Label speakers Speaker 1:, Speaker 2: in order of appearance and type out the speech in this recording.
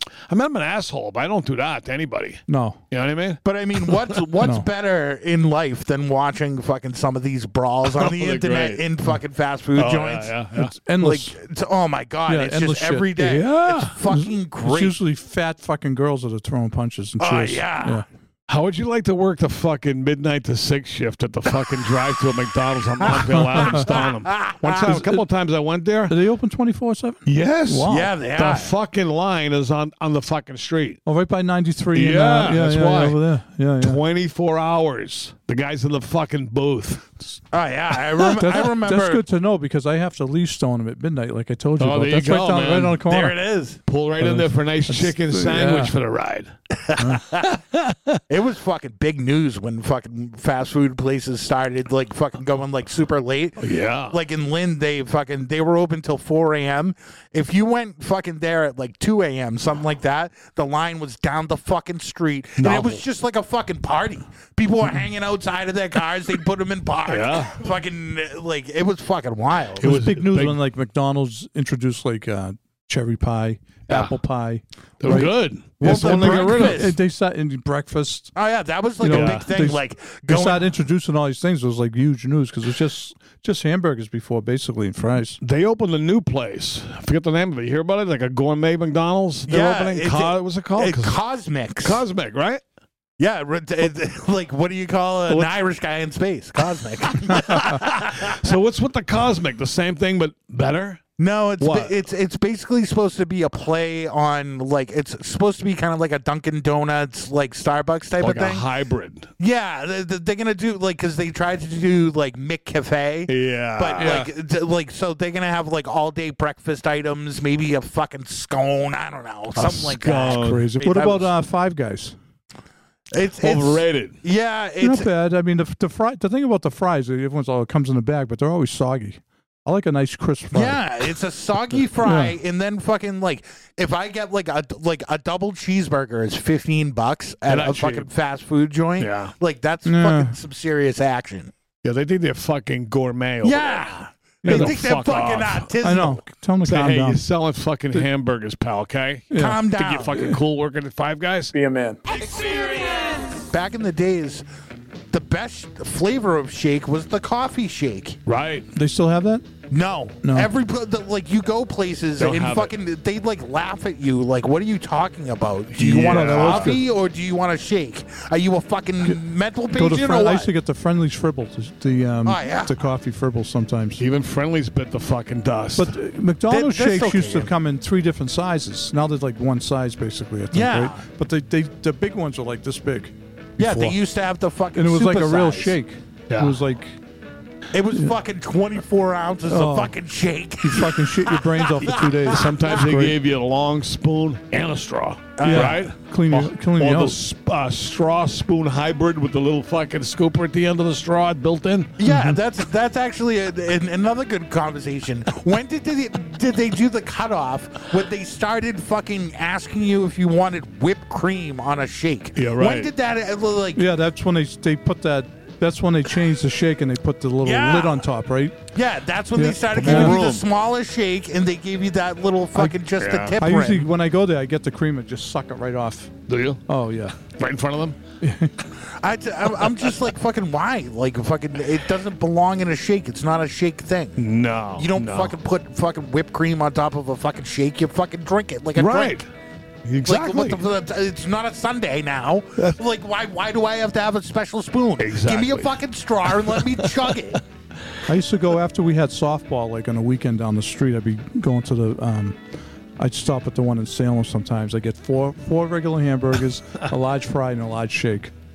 Speaker 1: I mean, I'm an asshole, but I don't do that to anybody.
Speaker 2: No.
Speaker 1: You know what I mean?
Speaker 3: But I mean, what's what's
Speaker 2: No.
Speaker 3: better in life than watching fucking some of these brawls on the
Speaker 1: Oh, they're
Speaker 3: internet
Speaker 1: great.
Speaker 3: in fucking fast food
Speaker 1: Oh,
Speaker 3: joints?
Speaker 1: yeah, yeah, yeah.
Speaker 2: It's endless.
Speaker 3: Like, it's, oh my god,
Speaker 2: Yeah,
Speaker 3: it's
Speaker 2: endless
Speaker 3: just
Speaker 2: shit.
Speaker 3: every day.
Speaker 1: Yeah.
Speaker 3: It's fucking
Speaker 2: It's
Speaker 3: great.
Speaker 2: usually fat fucking girls that are throwing punches and
Speaker 3: Oh,
Speaker 2: cheers.
Speaker 3: yeah.
Speaker 1: How would you like to work the fucking midnight to six shift at the fucking drive through McDonald's on Montville Ave in Stoneham? One time, a couple of times I went there.
Speaker 2: Are they open 24 7?
Speaker 1: Yes.
Speaker 2: Wow.
Speaker 3: yeah, they
Speaker 1: The
Speaker 3: are.
Speaker 1: fucking line is on, on the fucking street.
Speaker 2: Oh, right by 93. and,
Speaker 1: Yeah,
Speaker 2: uh, yeah,
Speaker 1: that's
Speaker 2: yeah,
Speaker 1: why.
Speaker 2: Over there. Yeah, yeah.
Speaker 1: 24 hours. The guy's in the fucking booth.
Speaker 3: Oh yeah, I, rem-
Speaker 2: That's,
Speaker 3: I remember.
Speaker 2: that's good to know because I have to leave Stone him at midnight, like I told you.
Speaker 1: Oh,
Speaker 2: about.
Speaker 1: there you
Speaker 2: that's
Speaker 1: go,
Speaker 2: right, down,
Speaker 1: man.
Speaker 2: right on the corner.
Speaker 3: There it is.
Speaker 1: Pull right in there for a nice chicken sandwich
Speaker 2: yeah.
Speaker 1: for the ride.
Speaker 3: It was fucking big news when fucking fast food places started like fucking going like super late.
Speaker 2: Oh,
Speaker 1: yeah.
Speaker 3: Like in Lynn, they fucking they were open till four a.m. If you went fucking there at like two a.m. something like that, the line was down the fucking street, and it
Speaker 1: Novel.
Speaker 3: was just like a fucking party. People were hanging outside of their cars. They put them in parks.
Speaker 1: Yeah.
Speaker 3: Fucking like it was fucking wild.
Speaker 2: It was,
Speaker 1: was
Speaker 2: big news
Speaker 1: big-
Speaker 2: when like McDonald's introduced like uh, cherry pie,
Speaker 1: Yeah.
Speaker 2: apple pie.
Speaker 1: They were good. That's
Speaker 3: the
Speaker 1: the one they got rid of.
Speaker 3: breakfast-
Speaker 2: And they started in breakfast.
Speaker 3: Oh yeah, that was like
Speaker 2: You
Speaker 3: a
Speaker 2: know,
Speaker 3: big thing.
Speaker 2: they-
Speaker 3: like
Speaker 2: They
Speaker 3: going
Speaker 2: started introducing all these things. It was like huge news because it was just just hamburgers before, basically, and fries.
Speaker 1: They opened a new place. I forget the name of it. You hear about it? Like a gourmet McDonald's they're opening.
Speaker 3: it-
Speaker 1: Co-
Speaker 3: it-
Speaker 1: what's it called?
Speaker 3: it- Cosmics.
Speaker 1: Cosmic, right?
Speaker 3: yeah, re- it- like what do you call an Irish guy in space? Cosmic.
Speaker 1: So what's with the Cosmic? The same thing, but better?
Speaker 3: no, it's
Speaker 1: What?
Speaker 3: it's it's basically supposed to be a play on like it's supposed to be kind of like a Dunkin' Donuts like Starbucks type
Speaker 1: Like
Speaker 3: of
Speaker 1: a
Speaker 3: thing.
Speaker 1: hybrid.
Speaker 3: yeah, they, they- they're gonna do like because they tried to do like Mick Cafe.
Speaker 1: Yeah.
Speaker 3: But like, d- like, so they're gonna have like all day breakfast items, maybe a fucking scone. I don't know, something like that.
Speaker 1: scone.
Speaker 2: Crazy.
Speaker 3: Oh, Hey,
Speaker 2: What
Speaker 3: that
Speaker 2: about
Speaker 3: was-
Speaker 2: uh, Five Guys?
Speaker 3: It's, it's
Speaker 1: overrated.
Speaker 3: Yeah,
Speaker 2: Not
Speaker 3: it's
Speaker 2: bad. I mean, the the fry. The thing about the fries, everyone's all it comes in a bag, but they're always soggy. I like a nice crisp fry.
Speaker 3: Yeah, it's a soggy fry, and then fucking like if I get like a like a double cheeseburger is fifteen bucks at
Speaker 1: not
Speaker 3: a fucking
Speaker 1: cheap.
Speaker 3: fast food joint.
Speaker 1: Yeah.
Speaker 3: like that's
Speaker 2: Yeah.
Speaker 3: fucking some serious action.
Speaker 1: Yeah, they think they're fucking gourmet. Over there.
Speaker 3: Yeah,
Speaker 1: Yeah,
Speaker 3: they
Speaker 1: the
Speaker 3: think they're
Speaker 1: fuck
Speaker 3: fucking
Speaker 1: off.
Speaker 3: artisanal.
Speaker 2: I know. Tell them to
Speaker 1: Say,
Speaker 2: calm
Speaker 1: hey,
Speaker 2: down.
Speaker 1: you're selling fucking hamburgers, pal, okay?
Speaker 2: Yeah.
Speaker 3: Calm
Speaker 1: Think
Speaker 3: down.
Speaker 1: you're fucking cool working at Five Guys?
Speaker 3: Back in the days, the best flavor of shake was the coffee shake.
Speaker 1: Right.
Speaker 2: They still have that?
Speaker 3: No,
Speaker 2: No.
Speaker 3: Every pl- the, like you go places
Speaker 1: Don't
Speaker 3: and
Speaker 1: have
Speaker 3: fucking they like laugh at you. Like, what are you talking about? Do you want a
Speaker 1: Yeah. That was
Speaker 3: coffee or do you want a shake? Are you a fucking mental
Speaker 2: Go to
Speaker 3: patient
Speaker 2: Fri-
Speaker 3: or
Speaker 2: I
Speaker 3: what?
Speaker 2: used to get the friendlies fribbles, the- the um,
Speaker 3: Oh, yeah.
Speaker 2: the coffee fribbles sometimes.
Speaker 1: Even Friendly's bit the fucking dust.
Speaker 2: But uh, McDonald's
Speaker 3: That- that's
Speaker 2: shakes used to
Speaker 3: okay.
Speaker 2: come in three different sizes. Now there's like one size basically. I think,
Speaker 3: Yeah.
Speaker 2: Right? But they, they the big ones are like this big.
Speaker 3: Yeah,
Speaker 2: before.
Speaker 3: they used to have the fucking.
Speaker 2: and it was like a real
Speaker 3: supersize.
Speaker 2: shake.
Speaker 1: Yeah.
Speaker 2: It was like
Speaker 3: It was fucking twenty four ounces
Speaker 2: Oh.
Speaker 3: of fucking shake.
Speaker 2: you fucking shit your brains off for two days.
Speaker 1: Sometimes they
Speaker 2: Great.
Speaker 1: gave you a long spoon and a straw,
Speaker 2: Yeah.
Speaker 1: right?
Speaker 2: Clean
Speaker 1: or,
Speaker 2: you- clean
Speaker 1: or
Speaker 2: you
Speaker 1: the
Speaker 2: out.
Speaker 1: sp- uh, straw spoon hybrid with the little fucking scooper at the end of the straw built in. Mm-hmm.
Speaker 3: yeah, that's that's actually a, an, another good conversation. When did they, did they do the cutoff when they started fucking asking you if you wanted whipped cream on a shake?
Speaker 1: Yeah,
Speaker 3: When
Speaker 1: right.
Speaker 3: did that uh, like? Yeah,
Speaker 2: Yeah, that's when they they put that. That's when they changed the shake and they put the little
Speaker 3: Yeah.
Speaker 2: lid on top, right?
Speaker 3: that's when
Speaker 2: Yeah.
Speaker 3: they started
Speaker 2: More
Speaker 3: giving you the
Speaker 1: room.
Speaker 3: smallest shake, and they gave you that little fucking just the
Speaker 1: yeah.
Speaker 3: tip.
Speaker 2: I
Speaker 3: rim.
Speaker 2: usually when I go there, I get the cream and just suck it right off.
Speaker 1: Do you?
Speaker 2: Oh yeah,
Speaker 1: Right in front of them?
Speaker 3: I t- I'm, I'm just like fucking why? Like fucking, it doesn't belong in a shake. It's not a shake thing.
Speaker 1: No.
Speaker 3: You don't
Speaker 1: Oh, no.
Speaker 3: fucking put fucking whipped cream on top of a fucking shake. You fucking drink it like a
Speaker 1: Right.
Speaker 3: drink. Like,
Speaker 1: Exactly.
Speaker 3: what the, it's not a Sunday now. like, why? Why do I have to have a special spoon? Give me
Speaker 1: Exactly.
Speaker 3: a fucking straw and let me chug it.
Speaker 2: I used to go after we had softball, like on a weekend down the street. I'd be going to the. Um, I'd stop at the one in Salem sometimes. I get four four regular hamburgers, a large fry, and a large shake.